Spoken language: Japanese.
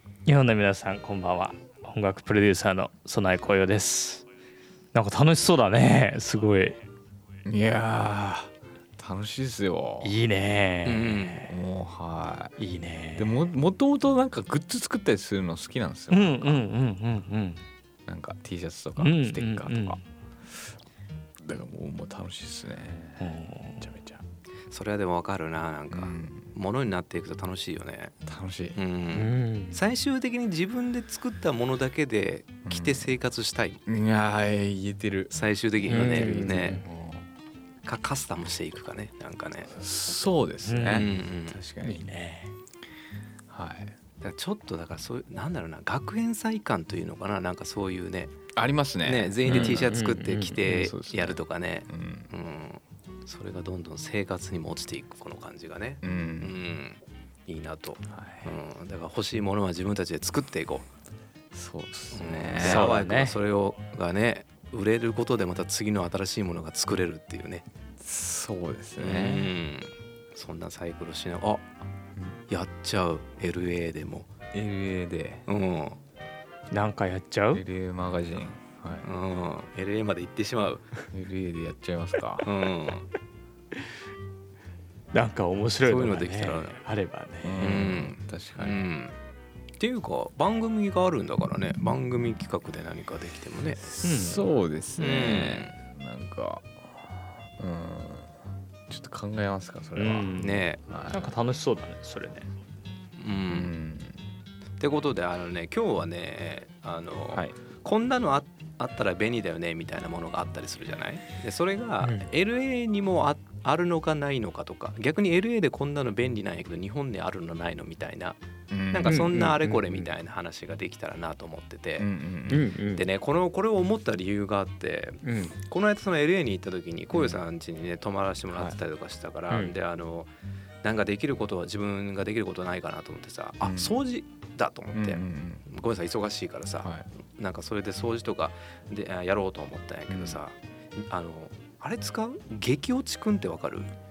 日本の皆さんこんばんは音楽プロデューサーの備え紅葉ですなんか楽しそうだねすごいいや楽しいですよいいねもうはいいねでももともとなんかグッズ作ったりするの好きなんですうよ、んうんうんうんなんか T シャツとうかんうんステッカーとか、うだからもうもう楽しいですねんうんめちゃめちゃ、それはでもわかるななんうか、ん、ものになっていくと楽しいよね楽しい、うん、うん最終的に自分で作ったものだけで着て生活したい、いやー言えてる、最終的にはね,、うんねかカスタムしていくかねなんかね、そうですうんうね、ん、だか確かにいいねはいらちょっとだからそういうなんだろうな学園祭感というのかななんかそういうねありますねね全員で T シャツ作ってうん着うんうんうんてそうですねやるとかね、うんうん、それがどんどん生活にも落ちていくこの感じがね、う、うんん、いいなと、はいうん、だから欲しいものは自分たちで作っていこそうですう、ね、うん、そうだ爽ねやかなそれをがね売れることでまた次の新しいものが作れるっていうね、そうですうね、ん、そんなサイクルしなあやっちゃう LA でも、 LA でうんうん、なんかやっちゃう LA マガジン、は LA まで行ってしまう、い、LA でやっちゃいますかうん、なんか面白いのが、ね、そういうのできたらあればうね、ん確かうにんっていうか番組があるんだからね番組企画で何かできてもねそうですねなんかうんちょっと考えますかそれはうんねはいなんか楽しそうだねそれねえううんんってことであのね今日はねあの、はいこんなのああったら便利だよねみたいなものがあったりするじゃないでそれがうん LA にもああるのかないのかとか逆に LA でこんなの便利なんやけど日本であるのないのみたいななんかそんなあれこれみたいな話ができたらなと思っててうんううんんうんでねこのこれを思った理由があってうんこの間その LA に行った時にこういうさん家にね泊まらせてもらってたりとかしてたから、はいうんであのなんかできることは自分ができることないかなと思ってさ、あうん掃除だと思って、うんうんごめんなさい忙しいからさ、はいなんかそれで掃除とかであやろうと思ったんやけどさ、あのあれ使う激落ちくんってわかる